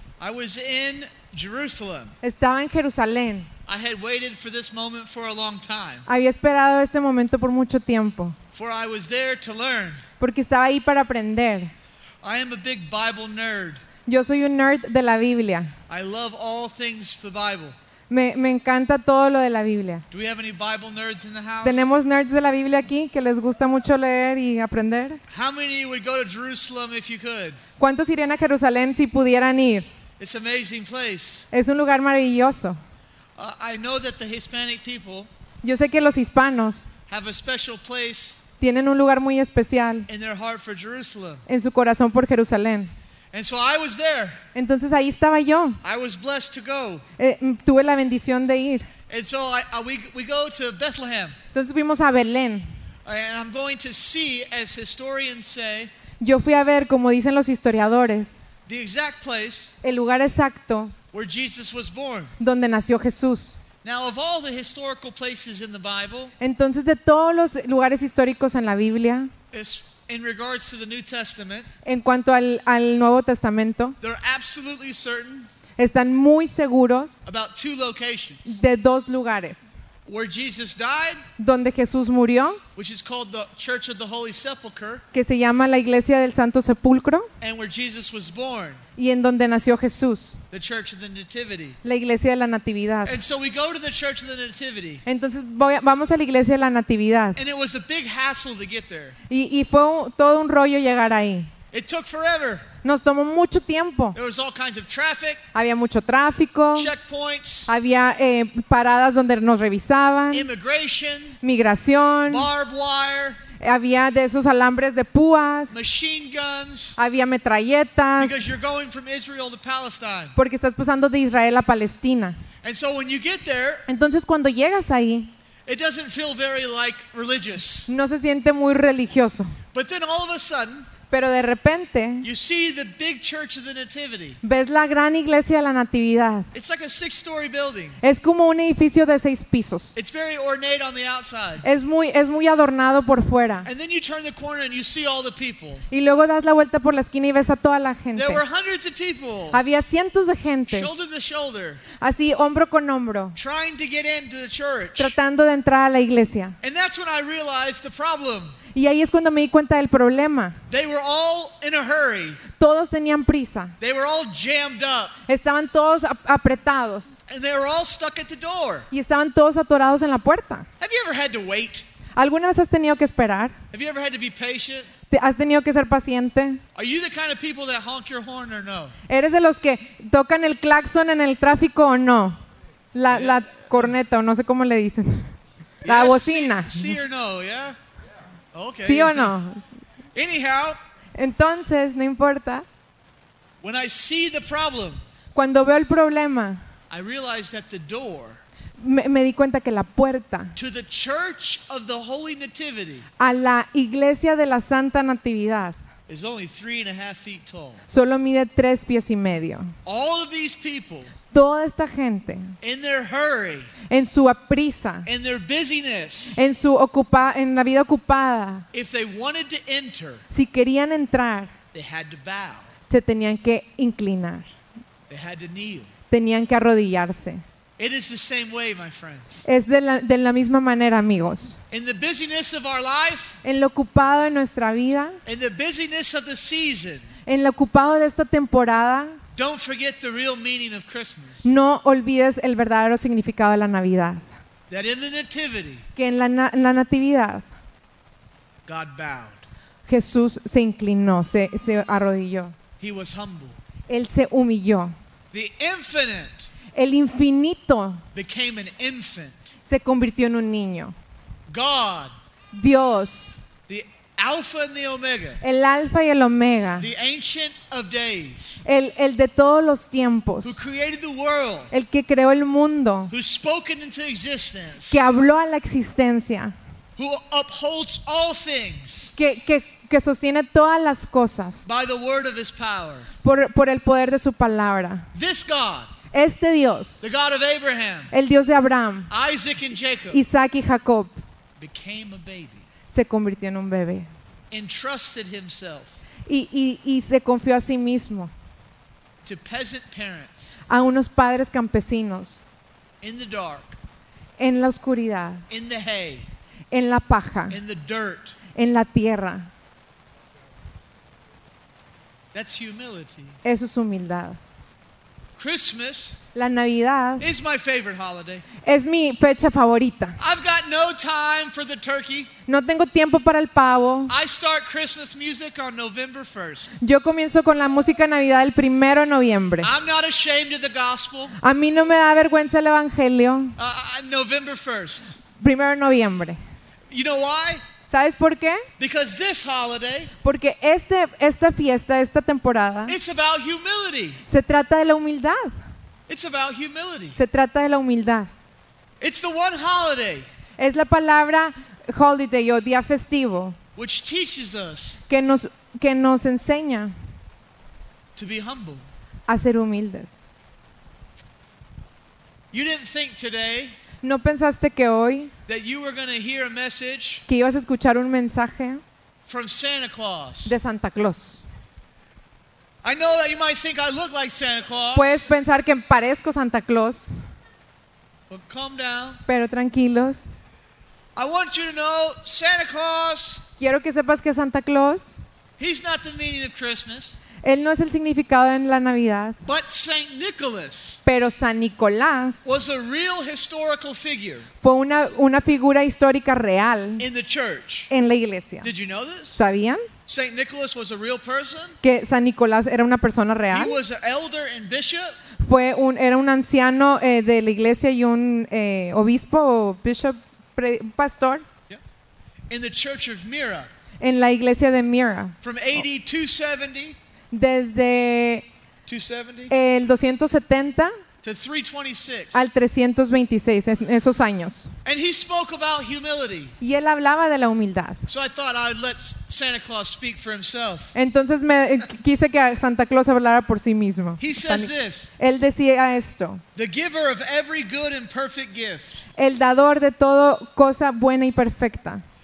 I was in Jerusalem. Estaba en Jerusalén. I had waited for this moment for a long time, Había esperado este momento por mucho tiempo. for I was there to learn. Porque estaba ahí para aprender. I am a big Bible nerd. Yo soy un nerd de la Biblia. I love all things the Bible. Me, me encanta todo lo de la Biblia. Do we have any Bible nerds in the house? Tenemos nerds de la Biblia aquí que les gusta mucho leer y aprender. How many would go to Jerusalem if you could? ¿Cuántos irían a Jerusalén si pudieran ir? It's an amazing place. Es un lugar maravilloso. Uh, I know that the Hispanic people Yo sé que los hispanos have a special place tienen un lugar muy especial in their heart for Jerusalem. en su corazón por Jerusalén. And so I was there. Entonces ahí estaba yo. I was blessed to go. Eh, tuve la bendición de ir. And so I, I, we, we go to Bethlehem. Entonces fuimos a Belén. And I'm going to see, as historians say, Yo fui a ver, como dicen los historiadores, the exact place el lugar exacto where Jesus was born. donde nació Jesús. Now, of all the historical places in the Bible, Entonces, de todos los lugares históricos en la Biblia, it's in regards to the New Testament, en cuanto al, al Nuevo Testamento, they're absolutely certain están muy seguros about two locations de dos lugares. where Jesus died, Donde Jesús murió, which is called the Church of the Holy Sepulchre, que se llama la iglesia del Santo Sepulcro, and where Jesus was born, y en donde nació Jesús, the Church of the Nativity. la iglesia de la Natividad. And so we go to the Church of the Nativity, Entonces voy a- vamos a la iglesia de la Natividad. and it was a big hassle to get there. Y, y fue un- todo un rollo llegar ahí. It took forever. Nos tomó mucho tiempo. There was all kinds of traffic, Había mucho tráfico, checkpoints, había eh, paradas donde nos revisaban, immigration, migración, barbed wire, había de esos alambres de púas, machine guns. había metralletas, Because you're going from Israel to Palestine. porque estás pasando de Israel a Palestina. And so when you get there, Entonces cuando llegas ahí, it doesn't feel very like religious. no se siente muy religioso, But then all of a sudden, pero de repente you see the big church of the Nativity. ves la gran iglesia de la Natividad. It's like a six story building, Es como un edificio de seis pisos. it's very ornate on the outside. Es muy, es muy adornado por fuera. And then you turn the corner and you see all the people. Y luego das la vuelta por la esquina y ves a toda la gente. There were hundreds of people, Había cientos de gente, shoulder to shoulder, así hombro con hombro, trying to get into the church. tratando de entrar a la iglesia. And that's when I realized the problem. Y ahí es cuando me di cuenta del problema. They were all in a hurry, Todos tenían prisa, they were all jammed up, estaban todos ap- apretados and they were all stuck at the door. y estaban todos atorados en la puerta. Have you ever had to wait? ¿Alguna vez has tenido que esperar? Have you ever had to be patient? ¿Te- ¿Has tenido que ser paciente? Are you the kind of people that honk your horn or no? ¿Eres de los que tocan el claxon en el tráfico o no? La, la corneta o no sé cómo le dicen. La Yes, bocina. See, see or no, yeah? Okay. ¿Sí o no? Anyhow, Entonces, no importa. when I see the problem, Cuando veo el problema, I realize that the door me, me di cuenta que la puerta to the church of the Holy Nativity a la iglesia de la Santa Natividad is only three and a half feet tall. solo mide tres pies y medio. All of these people, Toda esta gente, in their hurry, en su aprisa, in their busyness, en su ocupa, en la vida ocupada, if they wanted to enter, si querían entrar, they had to bow, se tenían que inclinar, they had to kneel. tenían que arrodillarse. It is the same way, my friends. Es de la, de la misma manera, amigos. In the busyness of our life, En lo ocupado de nuestra vida, In the busyness of the season, en lo ocupado de esta temporada, don't forget the real meaning of Christmas. no olvides el verdadero significado de la Navidad. That in the Nativity, Que en la, na- en la Natividad God bowed. Jesús se inclinó, se, se arrodilló. He was humble. Él se humilló. The infinite El infinito became an infant. se convirtió en un niño. God, Dios, the Alpha and the Omega, el alfa y el omega, the Ancient of Days, el, el de todos los who tiempos, created the world, el que creó el mundo, who spoke it into existence, que habló a la existencia, who upholds all things que, que- que sostiene todas las cosas by the word of his power. por, por el poder de su palabra. This God, Este Dios, the God of Abraham, el Dios de Abraham, Isaac, and Jacob, Isaac y Jacob, became a baby. se convirtió en un bebé entrusted himself y, y- y se confió a sí mismo to peasant parents a unos padres campesinos in the dark, en la oscuridad, in the hay, en la paja, in the dirt. en la tierra. That's humility. Eso es humildad. Christmas La Navidad is my favorite holiday. es mi fecha favorita. I've got no time for the turkey. No tengo tiempo para el pavo. I start Christmas music on November 1st. Yo comienzo con la música de Navidad el primero de noviembre. I'm not ashamed of the gospel. A mí no me da vergüenza el Evangelio. Uh, uh, November 1st. Primero de noviembre. You know why? ¿Sabes por qué? Because this holiday, Porque este, esta fiesta, esta temporada, it's about humility. se trata de la humildad. It's about humility. Se trata de la humildad. It's the one holiday Es la palabra holiday o día festivo which teaches us que nos, que nos enseña to be humble. a ser humildes. You didn't think today ¿No pensaste que hoy, that you were going to hear a message que ibas a escuchar un mensaje from Santa Claus. de Santa Claus? I know that you might think I look like Santa Claus. Puedes pensar que parezco Santa Claus, But calm down. pero tranquilos. I want you to know Santa Claus, Quiero que sepas que Santa Claus, he's not the meaning of Christmas, él no es el significado en la Navidad, but St. Nicholas pero San Nicolás was a real historical figure fue una, una figura histórica real in the church. en la iglesia. Did you know this? ¿Sabían St. Nicholas was a real person. que San Nicolás era una persona real? He was an elder and bishop. Fue un, era un anciano eh, de la iglesia y un eh, obispo o bishop, pre- pastor in the church of Mira en la iglesia de Mira from AD 270, desde 270 el 270 to 326. Eh. al 326, en esos años. And he spoke about humility. Y él hablaba de la humildad. So I thought I would let S- Santa Claus speak for himself. Entonces me, eh, quise que Santa Claus hablara por sí mismo. He San- says this Él decía esto, The giver of every good and perfect gift el dador de todo cosa buena y perfecta,